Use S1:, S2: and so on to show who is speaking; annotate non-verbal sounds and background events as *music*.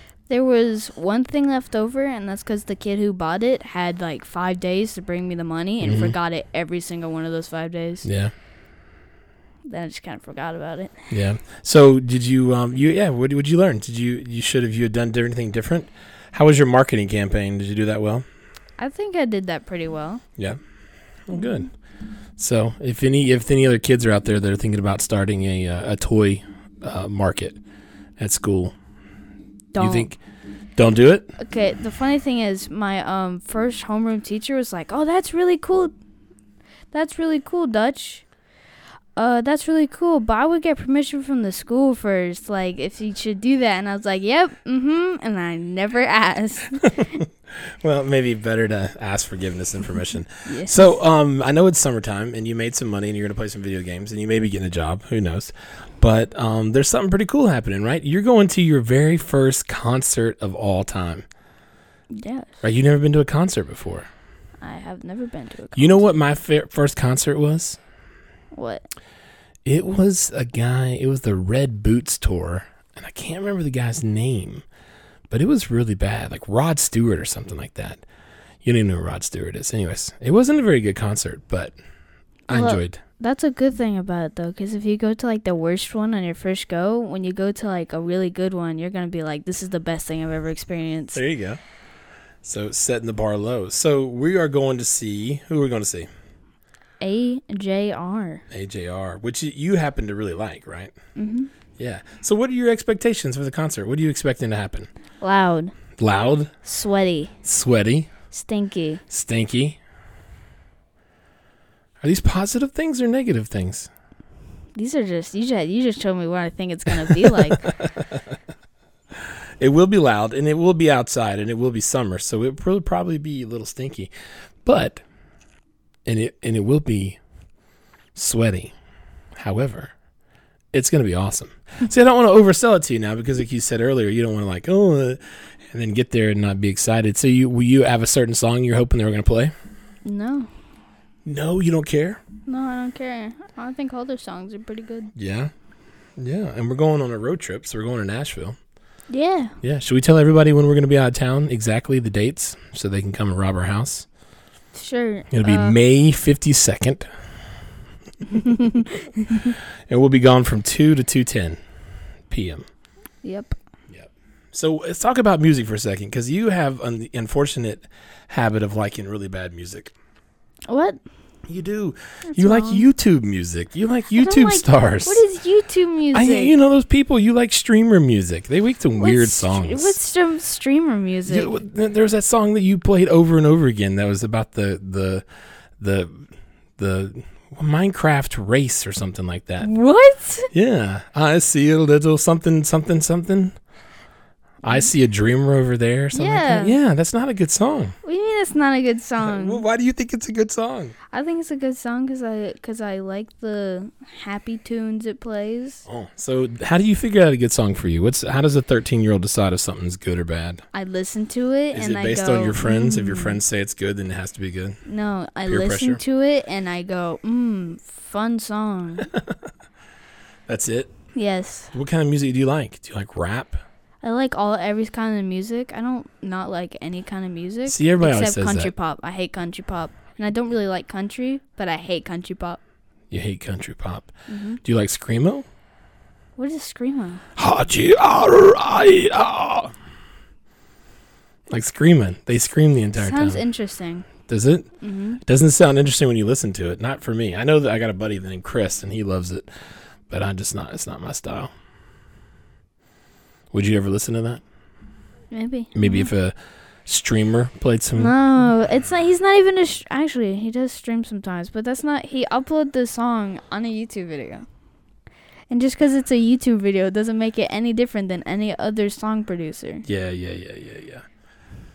S1: There was one thing left over, and that's because the kid who bought it had like five days to bring me the money and
S2: Mhm.
S1: forgot it every single one of those five days.
S2: Yeah.
S1: Then I just kind of forgot about it.
S2: Yeah. So did you? Um. You. Yeah. What would you learn? Did you? You should have. You had done di- anything different. How was your marketing campaign? Did you do that well?
S1: I think I did that pretty well.
S2: Yeah. Well, good. So if any if any other kids are out there that are thinking about starting a uh, a toy uh, market at school,
S1: Don't.
S2: you think don't do it?
S1: Okay, the funny thing is, my um first homeroom teacher was like, "Oh, that's really cool. That's really cool, Dutch. Uh, that's really cool. But I would get permission from the school first, like if you should do that." And I was like, "Yep, mm-hmm." And I never *laughs* asked.
S2: Well, maybe better to ask forgiveness and permission.
S1: Yeah.
S2: So, um, I know it's summertime and you made some money and you're going to play some video games and you may be getting a job. Who knows? But um, there's something pretty cool happening, right? You're going to your very first concert of all time,
S1: yes,
S2: right? You've never been to a concert before.
S1: I have never been to a. Concert.
S2: You know what my fir- first concert was?
S1: what?
S2: It was a guy, it was the Red Boots tour, and I can't remember the guy's name, but it was really bad, like Rod Stewart or something like that. You don't even know who Rod Stewart is. Anyways, it wasn't a very good concert, but I
S1: Well,
S2: enjoyed.
S1: That's a good thing about it though, because if you go to like the worst one on your first go, when you go to like a really good one, you're gonna be like, "This is the best thing I've ever experienced."
S2: There you go. So setting the bar low. So we are going to see who we're going to see.
S1: A J R.
S2: AJR, which y- you happen to really like, right?
S1: Mm-hmm.
S2: Yeah. So what are your expectations for the concert? What are you expecting to happen?
S1: Loud,
S2: Loud,
S1: sweaty,
S2: sweaty,
S1: stinky.
S2: stinky. Are these positive things or negative things?
S1: These are just you just you just told me what I think it's gonna be *laughs* like.
S2: It will be loud and it will be outside and it will be summer, so it will probably be a little stinky. But and it and it will be sweaty. However, it's going to be awesome. See, I don't want to oversell it to you now because like you said earlier, you don't want to like, "Oh, uh," and then get there and not be excited. So you will you have a certain song you're hoping they were going to play?
S1: no,
S2: No, you don't care.
S1: no, I don't care. I think all their songs are pretty good.
S2: Yeah. Yeah, and we're going on a road trip, so we're going to Nashville.
S1: Yeah,
S2: Yeah, should we tell everybody when we're going to be out of town exactly the dates so they can come and rob our house?
S1: sure.
S2: It'll be
S1: Uh,
S2: May
S1: *laughs*
S2: 52nd. and we'll be gone from 2 to 2:10 p.m.
S1: yep.
S2: So uh, let's talk about music for a second cuz you have an unfortunate habit of liking really bad music.
S1: What?
S2: You do.
S1: That's
S2: you like
S1: wrong.
S2: YouTube music. You like
S1: don't
S2: YouTube
S1: like-
S2: stars.
S1: What is YouTube
S2: I,
S1: music?
S2: you know those people you like streamer music. They like to
S1: What's
S2: weird
S1: str-
S2: songs.
S1: What's some streamer music?
S2: Yeah, well, th- there was that song that you played over and over again that was about the the the the Minecraft race or something like
S1: *laughs*
S2: that.
S1: what?
S2: Yeah, I see a little something something something. I see a dreamer over there. Or something yeah, like that.
S1: Mm-hmm. Yeah.
S2: yeah, that's not a good song.
S1: What do you mean that's not a good
S2: Well, *laughs*
S1: song?
S2: why do you think it's a good song?
S1: I think it's a good song because I, cause I like the happy tunes it plays.
S2: Oh, so how do you figure out a good song for you? What's how does a thirteen year old decide if something's good or bad?
S1: I listen to it
S2: Is
S1: and
S2: it
S1: I
S2: based
S1: go.
S2: on your friends? If your
S1: "Mm."
S2: friends say it's good, then it has to be good.
S1: No, I
S2: peer
S1: listen
S2: pressure?
S1: to it and I go, mmm,
S2: *laughs*
S1: fun song.
S2: That's it.
S1: yes,
S2: What kind of music do you like? Do you like rap?
S1: I like all every kind of music. I don't not like any kind of music
S2: See, everybody always
S1: except
S2: says
S1: country
S2: that.
S1: pop. I hate country pop, and I don't really like country, but I hate country pop.
S2: You hate country pop.
S1: hmm
S2: Do you like screamo?
S1: What is screamo?
S2: Haji ah. Like screaming. They scream the entire
S1: Sounds
S2: time.
S1: interesting.
S2: Does it?
S1: hmm
S2: Doesn't sound interesting when you listen to it. Not for me. I know that I got a buddy named Chris and he loves it, but I just not. It's not my style. Would you ever listen to that?
S1: Maybe.
S2: Maybe
S1: Mhm.
S2: if a streamer played some.
S1: No, it's not. He's not even a. Sh- actually, he does stream sometimes, but that's not. He uploaded the song on a YouTube video, and just because it's a YouTube video doesn't make it any different than any other song producer.
S2: Yeah, yeah, yeah, yeah, yeah.